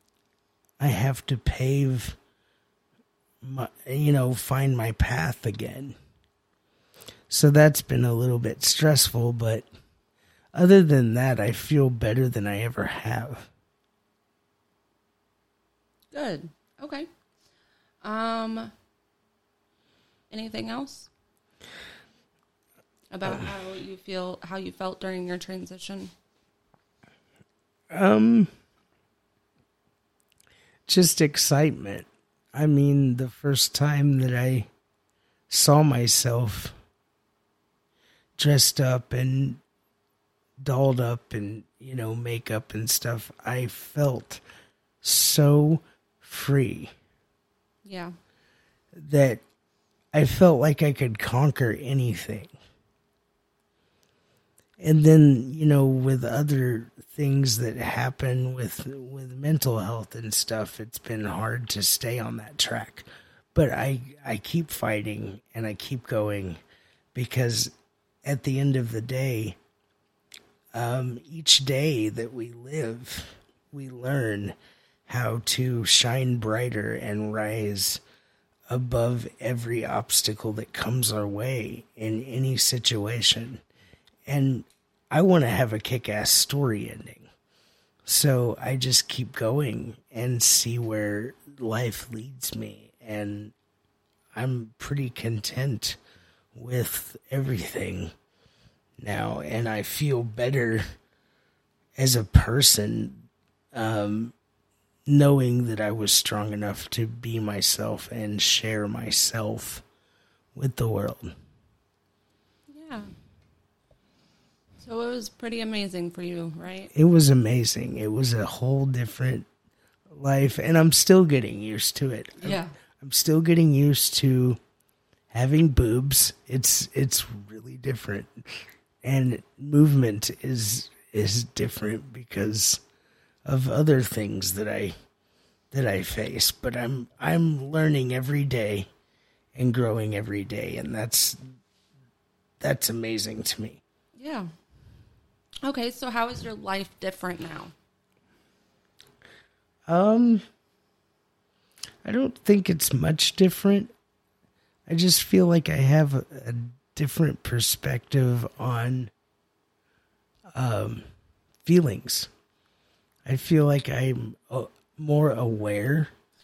i have to pave my you know find my path again so that's been a little bit stressful, but other than that, I feel better than I ever have. Good. Okay. Um anything else? About how you feel how you felt during your transition? Um, just excitement. I mean, the first time that I saw myself dressed up and dolled up and, you know, makeup and stuff, I felt so free. Yeah. that I felt like I could conquer anything. And then, you know, with other things that happen with with mental health and stuff, it's been hard to stay on that track. But I I keep fighting and I keep going because at the end of the day, um, each day that we live, we learn how to shine brighter and rise above every obstacle that comes our way in any situation. And I want to have a kick ass story ending. So I just keep going and see where life leads me. And I'm pretty content with everything now. And I feel better as a person um, knowing that I was strong enough to be myself and share myself with the world. Yeah. So it was pretty amazing for you, right? It was amazing. It was a whole different life, and I'm still getting used to it. I'm- Yeah. I'm still getting used to having boobs. It's it's really different, and movement is is different because of other things that I that I face, but I'm I'm learning every day and growing every day and that's that's amazing to me. Yeah. Okay, so how is your life different now? Um I don't think it's much different. I just feel like I have a, a different perspective on um feelings. I feel like I'm uh, more aware.